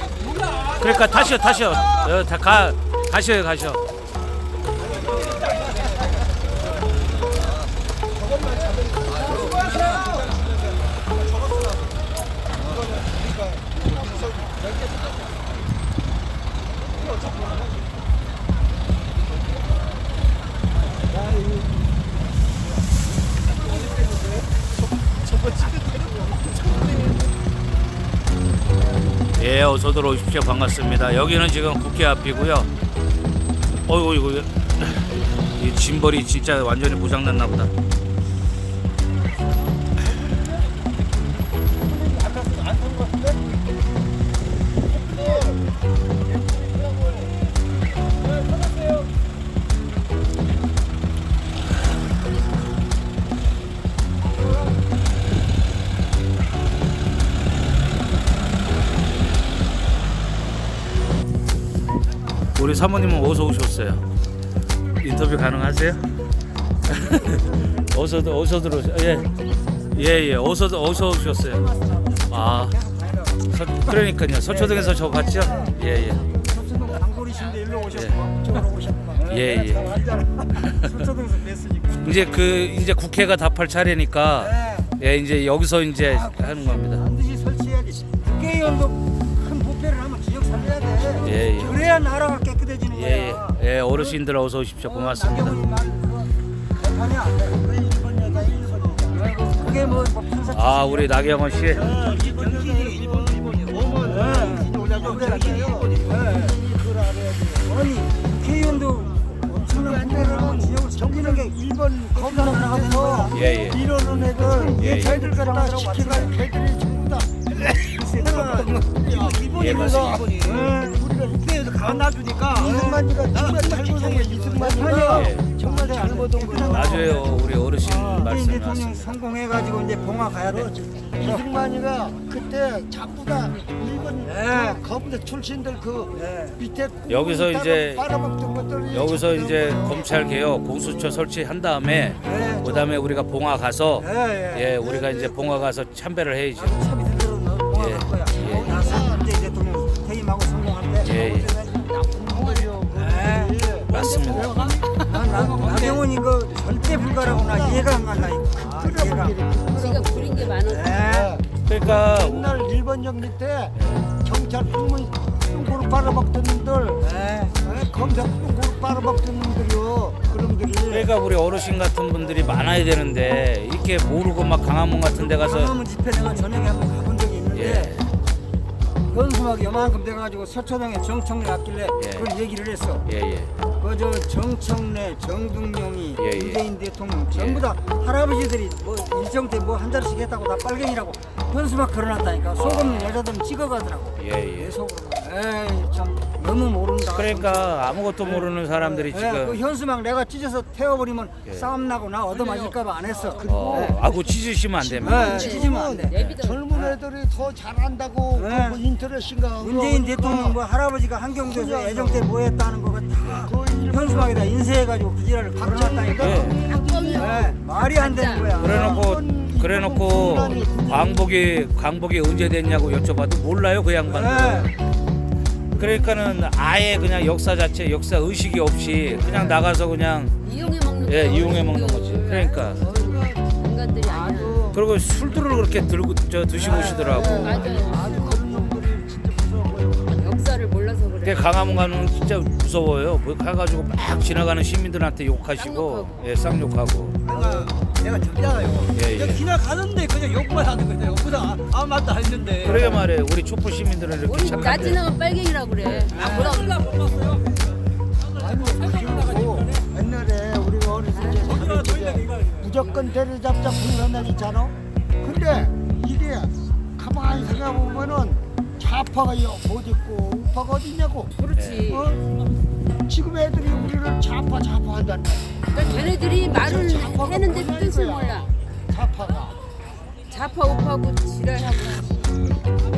그러니까 타시오 타시오. 어, 다 가 가셔요 가셔. 어서 들어오십시오. 반갑습니다. 여기는 지금 국회 앞이고요. 어이구, 이거 이 짐벌이 진짜 완전히 고장났나 보다. 우리 사모님은 어디서 오셨어요? 인터뷰 가능하세요? 어서 어서 들어오세요. 예, 예, 예. 어서 어서 오셨어요. 아, 서, 그러니까요. 서초동에서 저 봤죠? 예, 예. 서초동 단골이신데 일로 오셨고 이쪽으로 오셨구나. 예, 예. 서초동에서 뵀으니까. 이제 그 이제 국회가 답할 차례니까 예, 이제 여기서 이제 하는 겁니다. 반드시 설치해야지. 국회의원도 큰 부패를 하면 지역 살려야 돼. 예, 예. 그래야 나라가 깨끗해지는 예. 예. 예, 어르신들 어서 오십시오. 고맙습니다. 재판이 안 돼. 왜 1번 여자 1번 여자. 그게 뭐, 뭐 판사 아, 우리 나경원 씨. 경기지 1번 1번이요. 5번 오자고 그래요. 아니 국회의원도 엄청난 하면 지역을 정기는 게 1번 검사를 하면서 예, 예. 이러는 애들 예, 예. 저희들 갖다 시키갈 걔들 거야. 맞아요. 우리 어르신 문재인 말씀 대통령 맞습니다. 성공해가지고 이제 봉화 가야 돼. 이승만이가 그때 자꾸다 일본 네. 그 검대 출신들 그 네. 밑에 여기서 이제 빨아먹던 것들이 여기서 자꾸 이제. 검찰 개혁 공수처 설치한 다음에 네. 그다음에 우리가 봉화 가서 예, 예. 예 우리가 이제 봉화 가서 참배를 해야죠. 나경원 이거 절대 불가라고 나 이해가 안 간다. 이거. 이해가. 지가 부린 게 많아서 네. 그러니까 옛날 일본 정리 때 경찰 뿜은 똥고루 빨아먹던 놈들 네. 예, 검사 똥고루 빨아먹던 놈들이요. 그놈들이 그러니까 우리 어르신 같은 분들이 많아야 되는데 이렇게 모르고 막 강화문 같은 데 가서 강화문 집회 내가 저녁에 한번 가본 적이 있는데 예. 현수막이 요만큼 돼가지고 서초동에 정청래 왔길래 예. 그걸 얘기를 했어. 예, 예. 그저 정청래, 정등영이, 예, 예. 문재인 대통령 전부 다 할아버지들이 뭐 일정 때 뭐 한 자리씩 했다고 다 빨갱이라고 현수막 걸어놨다니까 속 없는 여자들은 찍어가더라고. 예, 내 예. 속으로. 에이 참 너무 모른다. 그러니까 아무것도 모르는 사람들이 예, 그 지금 현수막 내가 찢어서 태워버리면 예. 싸움 나고 나 얻어맞을까봐 안 했어. 어, 아고 찢으시면 안 됩니다. 예, 찢으면 안 돼. 내비도 젊은 애들이 더 잘한다고 네. 그뭐 인터넷인가 문재인 대통령 뭐 할아버지가 한경도에서 애정 때 뭐 했다는 거가 다 현수막에다 인쇄해가지고 그 지랄을 걸어놨다니까. 예. 네, 말이 안 되는 거야. 그래놓고 그래놓고 광복이 광복이 언제 됐냐고 여쭤봐도 몰라요 그 양반들. 네. 그러니까는 아예 그냥 역사 자체 역사 의식이 없이 그냥 나가서 그냥 이용해 먹는 예 거. 이용해 먹는 거지. 그러니까 인간들이 아니야. 그리고 술들을 그렇게 들고 저 드시고 오시더라고. 맞아요. 역사를 몰라서 근데. 강화문 가면 진짜 무서워요. 뭐 가가지고 막 지나가는 시민들한테 욕하시고 예 쌍욕하고. 내가 정자가요. 예, 예. 그냥 가는데 그냥 욕만 하는 거예요. 욕보다 아무 말도 안 했는데. 그러게 말이에요. 우리 촛불 시민들은 이렇게 나 착한데. 지나면 빨갱이라고 그래. 아 뭐라 그래. 아니 그리고 옛날에 우리가 어렸을 때 사는 집에 무조건 때려잡자 불러날 있잖아. 근데 이게 가만히 생각해 보면은 좌파가 어디 있고 우파가 어디 있냐고. 그렇지. 어? 지금 애들이 우리를 좌파 좌파 한다는 거야. 그러니까 걔네들이 말을 좌파가 뭐냐 뜻을 이거야. 몰라. 좌파가. 좌파 우파하고 지랄하고.